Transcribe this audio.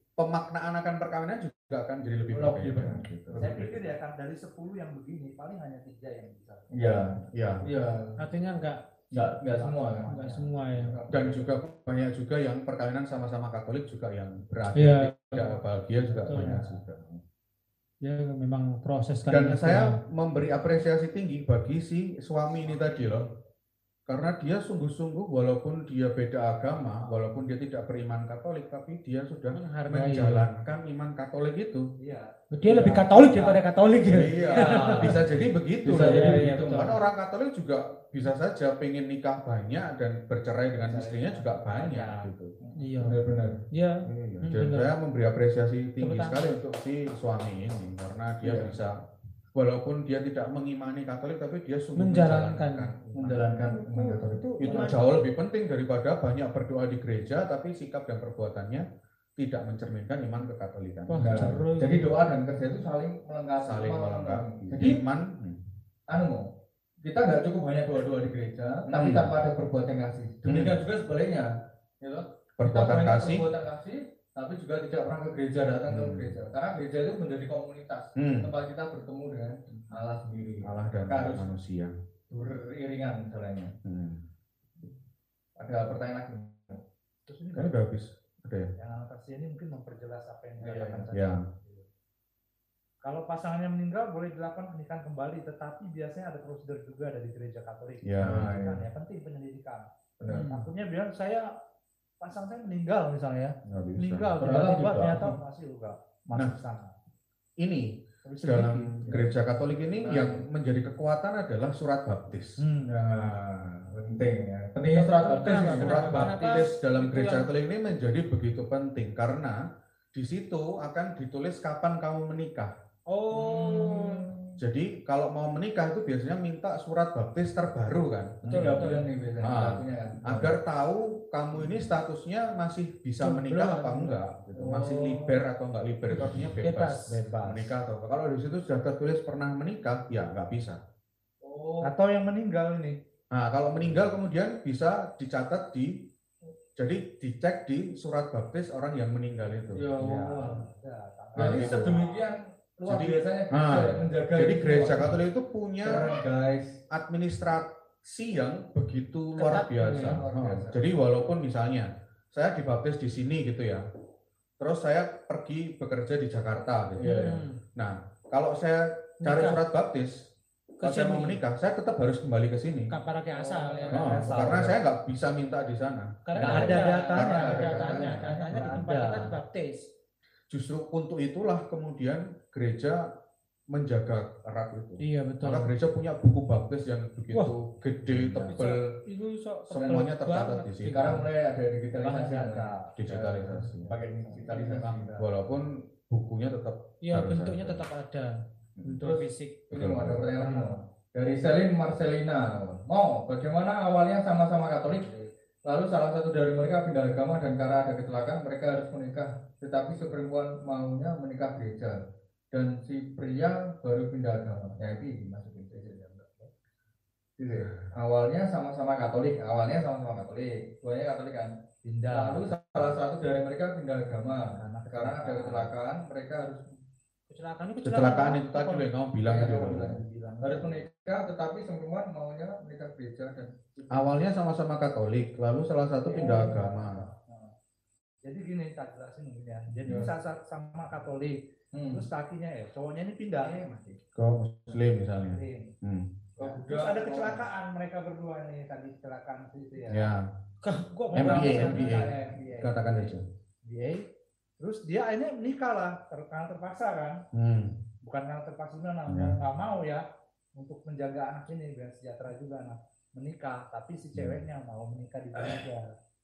Pemaknaan akan perkawinan juga akan jadi lebih berbeda. benar. Gitu. Saya pikir ya kan dari 10 yang begini paling hanya tiga yang bisa. iya Ya. iya artinya enggak nggak nggak semua kan enggak semua ya Dan juga banyak juga yang perkawinan sama-sama Katolik juga yang berakhir Iya. tidak bahagia juga Betul. banyak juga. ya memang proses kan Dan saya memberi apresiasi tinggi bagi si suami ini tadi loh. Karena dia sungguh-sungguh walaupun dia beda agama, walaupun dia tidak beriman Katolik, tapi dia sudah menghargai menjalankan iman Katolik itu. Iya. dia lebih katolik daripada katolik ya Iya, bisa jadi begitu. Bisa loh. jadi begitu. Karena orang Katolik juga bisa saja pengen nikah banyak dan bercerai dengan istrinya juga banyak gitu. iya benar-benar iya Iya, Hmm, dan benar. saya memberi apresiasi tinggi Tepuk tangan. sekali untuk si suami ini karena dia Iya. bisa walaupun dia tidak mengimani Katolik tapi dia sungguh Menjalankan. menjalankan iman Katolik itu Iman. jauh lebih penting daripada banyak berdoa di gereja tapi sikap dan perbuatannya tidak mencerminkan iman kekatolikan. Wah, Nah, seru. jadi doa dan kerja itu saling melengkapi Saling melengkapi. jadi iman anu mau kita nggak cukup hanya doa-doa di gereja tapi Hmm. tanpa ada perbuatan kasih demikian juga sebaliknya gitu kita perbuatan kasih. perbuatan kasih tapi juga tidak pernah ke gereja datang ke Hmm. gereja karena gereja itu menjadi komunitas Hmm. tempat kita bertemu dengan Allah sendiri Allah dan Maka harus manusia. beriringan jalannya Hmm. ada pertanyaan lagi Terus ini Kan udah habis. Ada ya? yang anotasi ini mungkin memperjelas apa yang Iya, dikatakan iya. tadi. Ya. Kalau pasangannya meninggal boleh dilakukan pernikahan kembali, tetapi biasanya ada prosedur juga dari gereja Katolik. Ya. Iya. Kan, ya penting penyelidikan. benar Hmm. Takutnya bilang saya pasang saya meninggal misalnya, ya. Nggak bisa. meninggal tiba-tiba ternyata masih juga masuk Nah. sana. Ini dalam gereja Katolik ini Nah. yang menjadi kekuatan adalah surat baptis. Hmm. Nah, penting ya. Pentingnya surat baptis. Surat Kenapa? baptis dalam gereja Katolik ini menjadi begitu penting karena di situ akan ditulis kapan kamu menikah. Oh. Jadi kalau mau menikah itu biasanya minta surat baptis terbaru kan, Betul, tiga bulan nih biasanya. Ah. kan. agar tahu kamu ini statusnya masih bisa menikah apa enggak, gitu. masih Oh. liber atau enggak liber itu artinya bebas, Bebas. Bebas. menikah atau enggak. Kalau di situ sudah tertulis pernah menikah, ya nggak bisa. Oh, Atau yang meninggal ini. Nah kalau meninggal kemudian bisa dicatat di jadi dicek di surat baptis orang yang meninggal itu. ya. Ya. Ya, Nah, Jadi gitu. sedemikian luar Jadi- biasanya Nah, gereja menjaga Jadi gereja. Katolik itu punya guys. administrasi yang begitu luar Ketat, biasa. ya, luar Oh, biasa. Jadi walaupun misalnya saya dibaptis di sini gitu ya, terus saya pergi bekerja di Jakarta gitu. Iya. Hmm. Nah kalau saya cari Nikah. surat baptis, kalau saya mau menikah, saya tetap harus kembali ke sini. Kapara ke asal ya. Oh, asal, karena ya. saya nggak bisa minta di sana. Karena Nggak ada datanya. Ada datanya. datanya. Di tempat ada. kita dibaptis. Justru untuk itulah kemudian gereja menjaga erat itu. Iya betul. Maka gereja punya buku baptis yang begitu gede, tebel, Itu sok semuanya tercatat di sini. Sekarang mulai ada digitalisasi. Ada. digitalisasi. Pakai digitalisasi. Walaupun bukunya tetap Iya bentuknya ada. tetap ada. Bentuk Terus, fisik. Ini mau ada pertanyaan. Dari Selin Marcelina. Mau, bagaimana awalnya sama-sama Katolik? Lalu salah satu dari mereka pindah agama dan karena ada kecelakaan mereka harus menikah. Tetapi si perempuan maunya menikah gereja dan si pria baru pindah agama. Ya itu dimasukin saja. Gitu ya. Awalnya sama-sama Katolik, awalnya sama-sama Katolik. Duanya Katolik kan. Pindah. Lalu salah satu dari mereka pindah agama. Karena Sekarang ada kecelakaan, mereka harus Kecelakaan itu kecelakaan itu tadi yang kamu bilang bilang. Dibilang. harus menikah, tetapi semua maunya menikah gereja dan Awalnya sama-sama Katolik, lalu salah satu pindah Oh. agama. Jadi gini tak jelasin mungkin ya. Jadi Ya. sama Katolik, hmm. terus kakinya ya, cowoknya ini pindah ya masih. Ke Muslim misalnya. Muslim. Hmm. Oh, Terus ada kecelakaan mereka berdua nih tadi kecelakaan itu ya. Ya, Kok MBA, MBA. MBA. katakan aja. MBA. Terus dia akhirnya menikah lah ter- karena terpaksa kan. Hmm. Bukan karena terpaksa benar, Ya. nggak mau ya untuk menjaga anak ini biar sejahtera juga anak menikah. Tapi si Hmm. ceweknya mau menikah di gereja.